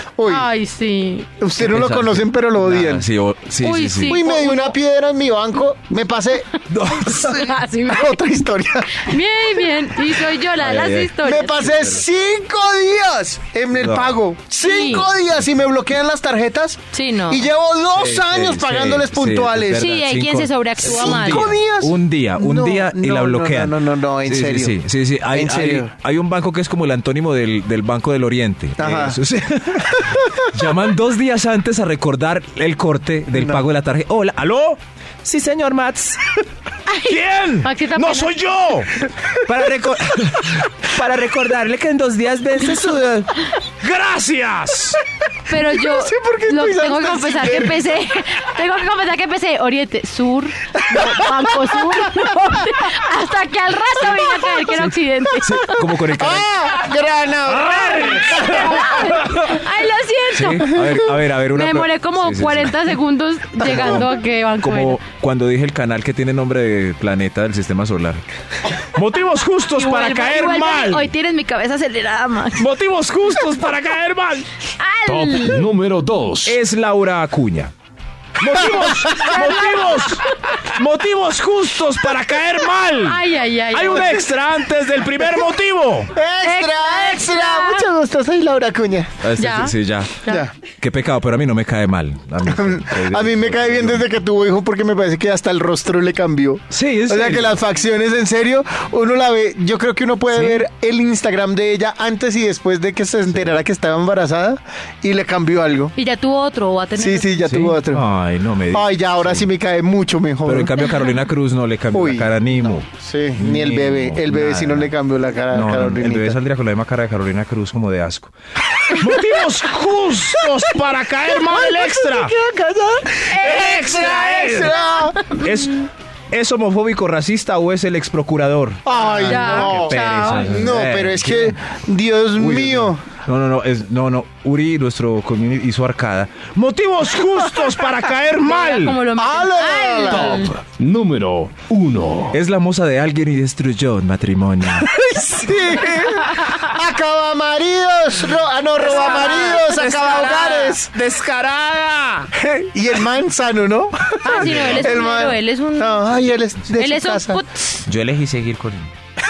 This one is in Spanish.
Uy, Ay, sí. usted no lo Pesante. conocen, pero lo odian. Nah, sí, o- sí, sí, Uy, sí. sí. Uy, me dio una piedra en mi banco. Me pasé No, Así me- otra historia. Bien, bien. Y soy yo la de Ay, las ay, ay. historias. Me pasé cinco días en el No. pago. Cinco días y me bloquean las tarjetas. Sí, no. Y llevo dos Sí, años Eh, sí, pagándoles sí, puntuales. es verdad, Sí, hay quien se sobreactúa un mal. día, ¿Cinco días? Un día, un No, día y no, la no, bloquean. no, no, no, en Sí, sí, serio. Sí, sí, sí. Hay, En hay- serio. hay un banco que es como el antónimo del, del Banco del Oriente. Eh, Ajá. Eso sí. Llaman dos días antes a recordar el corte del pago de la tarjeta. Hola, ¿aló? Sí, señor Mats. ¿Quién? Maxito, ¡No apenas- soy yo! Para, reco- para recordarle que en dos días vence su... eh, ¡Gracias! Pero yo sé por qué lo- estoy tengo que tan confesar que empecé. Tengo que confesar que empecé Oriente Sur, no, Banco Sur, Norte, hasta que al rato vine a caer que era Occidente. Sí, como con el canal. ¡Ah! ¡Gran ahorro! Ay, lo Sí, a siento. ver, a ver, a ver. Me una pro- demoré como Sí, sí, sí. 40 segundos llegando a que Banco Como era. cuando dije el canal que tiene nombre de planeta del sistema solar. Motivos justos Y vuelvo, y vuelvo, y Hoy tienes mi cabeza acelerada, Max. Motivos justos para caer mal. ¡Ay, Top número 2. es Laura Acuña. Motivos, motivos, motivos justos para caer mal. Ay, ay, ay. Hay un extra antes del primer motivo. ¡Extra, Extra, extra! extra. Mucho gusto, soy Laura Cuña. Ya. Ah, este Sí, sí, ya. Ya. Qué pecado, pero a mí no me cae mal. A mí, A mí me cae bien desde que tuvo hijo porque me parece que hasta el rostro le cambió. Sí, es O sea serio. que las facciones, en serio, uno la ve. Yo creo que uno puede Sí. ver el Instagram de ella antes y después de que se enterara que estaba embarazada y le cambió algo. Y ya tuvo otro, o va a tener Sí, sí, ya ¿Sí? tuvo otro. Ay, no me digas. Ay, ya ahora sí. me cae mucho mejor. Pero en cambio a Carolina Cruz no le cambió Uy, la cara ni mu. Sí, ni el bebé. El bebé sí no nada. le cambió la cara a No, no, no, el Carolinita. bebé saldría con la misma cara de Carolina Cruz como de asco. Motivos justos para caer mal el extra. ¡Extra, extra! ¿Es, ¿Es homofóbico, racista o es el exprocurador? Ay, Ya, no. qué pereza. No, Eh, pero es qué- que, Dios Uy, Dios mío. No, no, no, es, no, no. Uri, nuestro community, hizo arcada. Motivos justos para caer mal. Como lo ¡Alo! Ay, Top número 1. Es la moza de alguien y destruyó un matrimonio. Sí. Acaba maridos, ro- ah, no, roba maridos, acaba hogares. Descarada. Y el man sano, ¿no? Ah, sí, no, él es El un man- héroe, él es un... No, ay, él es de él su es un... casa. putz. Yo elegí seguir con él.